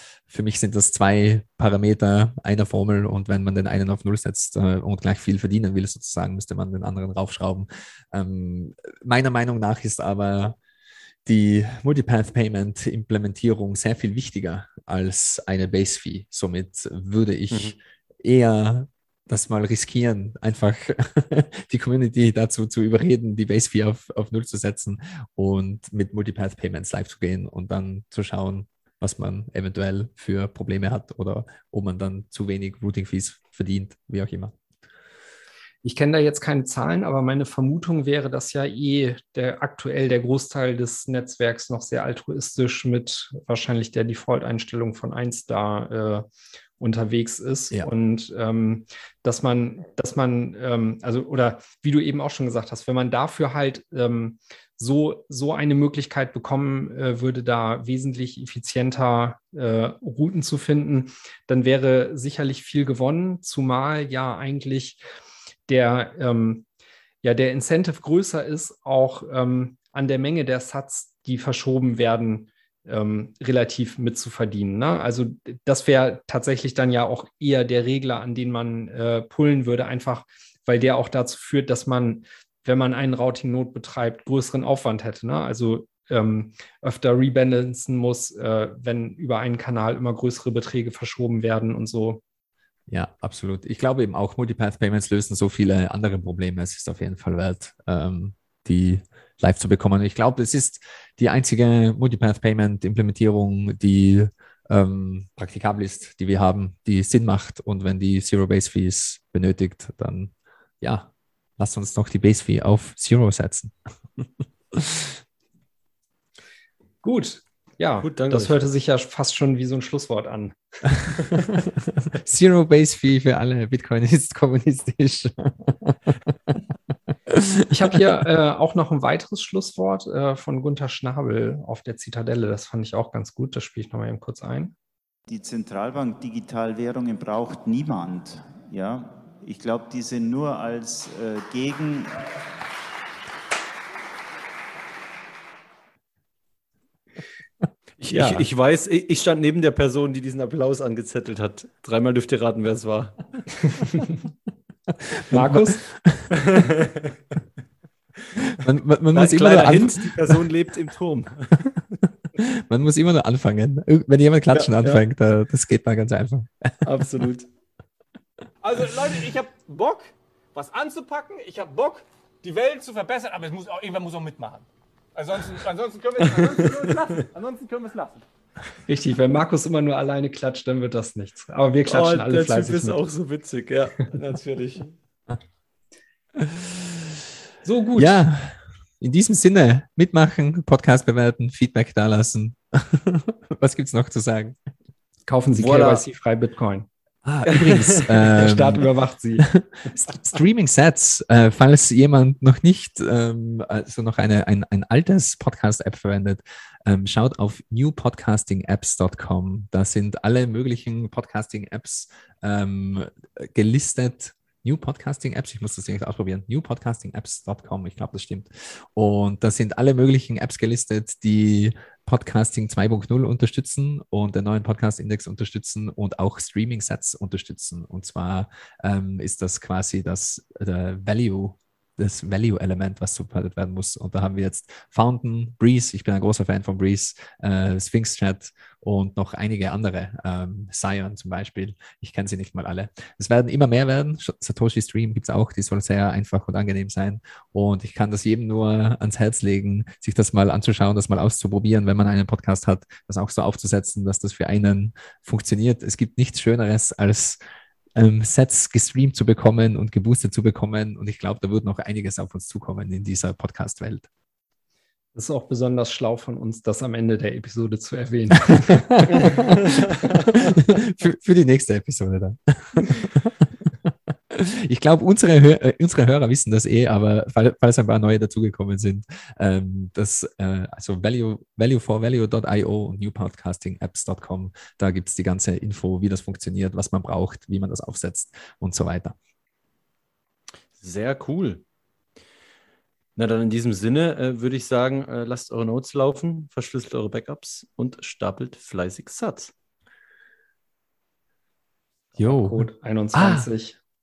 für mich sind das zwei Parameter einer Formel und wenn man den einen auf Null setzt äh, und gleich viel verdienen will, sozusagen, müsste man den anderen raufschrauben. Ähm, meiner Meinung nach ist aber die Multipath Payment Implementierung sehr viel wichtiger als eine Base Fee. Somit würde ich mhm. eher das mal riskieren, einfach die Community dazu zu überreden, die Base Fee auf, auf Null zu setzen und mit Multipath Payments live zu gehen und dann zu schauen, was man eventuell für Probleme hat oder ob man dann zu wenig Routing Fees verdient, wie auch immer. Ich kenne da jetzt keine Zahlen, aber meine Vermutung wäre, dass ja eh der aktuell der Großteil des Netzwerks noch sehr altruistisch mit wahrscheinlich der Default-Einstellung von 1 da äh, unterwegs ist. Ja. Und ähm, dass man, dass man, ähm, also, oder wie du eben auch schon gesagt hast, wenn man dafür halt ähm, so, so eine Möglichkeit bekommen äh, würde, da wesentlich effizienter äh, Routen zu finden, dann wäre sicherlich viel gewonnen, zumal ja eigentlich der, ähm, ja, der Incentive größer ist, auch ähm, an der Menge der Sats, die verschoben werden, ähm, relativ mitzuverdienen. Ne? Also das wäre tatsächlich dann ja auch eher der Regler, an den man äh, pullen würde, einfach weil der auch dazu führt, dass man, wenn man einen Routing-Not betreibt, größeren Aufwand hätte. Ne? Also ähm, öfter rebalancen muss, äh, wenn über einen Kanal immer größere Beträge verschoben werden und so. Ja, absolut. Ich glaube eben auch, Multipath Payments lösen so viele andere Probleme. Es ist auf jeden Fall wert, ähm, die live zu bekommen. Ich glaube, es ist die einzige Multipath Payment Implementierung, die ähm, praktikabel ist, die wir haben, die Sinn macht. Und wenn die Zero Base Fees benötigt, dann ja, lass uns doch die Base Fee auf Zero setzen. Gut, ja, Gut, das euch. hörte sich ja fast schon wie so ein Schlusswort an. Zero Base Fee für alle. Bitcoin ist kommunistisch. Ich habe hier äh, auch noch ein weiteres Schlusswort äh, von Gunther Schnabel auf der Zitadelle. Das fand ich auch ganz gut. Das spiele ich nochmal eben kurz ein. Die Zentralbank Digitalwährungen braucht niemand. Ja, ich glaube, die sind nur als äh, Gegen. Ich, ja. ich, ich, weiß, ich stand neben der Person, die diesen Applaus angezettelt hat. Dreimal dürft ihr raten, wer es war. Markus? man, man, man muss immer nur Hint, die Person lebt im Turm. man muss immer nur anfangen. Wenn jemand klatschen ja, anfängt, ja. das geht mal ganz einfach. Absolut. Also Leute, ich habe Bock, was anzupacken. Ich habe Bock, die Welt zu verbessern, aber es muss auch, irgendwer muss auch mitmachen. Ansonsten, ansonsten können wir es lassen. Ansonsten können wir es lassen. Richtig, wenn Markus immer nur alleine klatscht, dann wird das nichts. Aber wir klatschen oh, alle fleißig. Das ist auch so witzig, ja, natürlich. so gut. Ja, in diesem Sinne, mitmachen, Podcast bewerten, Feedback dalassen. Was gibt es noch zu sagen? Kaufen Sie voilà. KYC-frei Bitcoin. Ah, übrigens. Der ähm, Staat überwacht sie. Streaming-Sets, äh, falls jemand noch nicht, ähm, also noch eine, ein, ein altes Podcast-App verwendet, ähm, schaut auf newpodcastingapps.com. Da sind alle möglichen Podcasting-Apps ähm, gelistet New Podcasting Apps, ich muss das eigentlich ausprobieren, newpodcastingapps.com, ich glaube, das stimmt. Und da sind alle möglichen Apps gelistet, die Podcasting 2.0 unterstützen und den neuen Podcast-Index unterstützen und auch Streaming-Sets unterstützen. Und zwar ähm, ist das quasi das Value das Value-Element, was supported werden muss. Und da haben wir jetzt Fountain, Breeze, ich bin ein großer Fan von Breeze, äh, Sphinx Chat und noch einige andere, ähm, Sion zum Beispiel. Ich kenne sie nicht mal alle. Es werden immer mehr werden. Satoshi Stream gibt es auch, die soll sehr einfach und angenehm sein. Und ich kann das jedem nur ans Herz legen, sich das mal anzuschauen, das mal auszuprobieren, wenn man einen Podcast hat, das auch so aufzusetzen, dass das für einen funktioniert. Es gibt nichts Schöneres als ähm, Sets gestreamt zu bekommen und geboostet zu bekommen. Und ich glaube, da wird noch einiges auf uns zukommen in dieser Podcast-Welt. Das ist auch besonders schlau von uns, das am Ende der Episode zu erwähnen. für, für die nächste Episode dann. Ich glaube, unsere, Hör äh, unsere Hörer wissen das eh, aber falls ein paar neue dazugekommen sind, ähm, das, äh, also value, value4value.io und newpodcastingapps.com, da gibt es die ganze Info, wie das funktioniert, was man braucht, wie man das aufsetzt und so weiter. Sehr cool. Na dann in diesem Sinne äh, würde ich sagen, äh, lasst eure Notes laufen, verschlüsselt eure Backups und stapelt fleißig Satz. Jo. Code 21. Ah.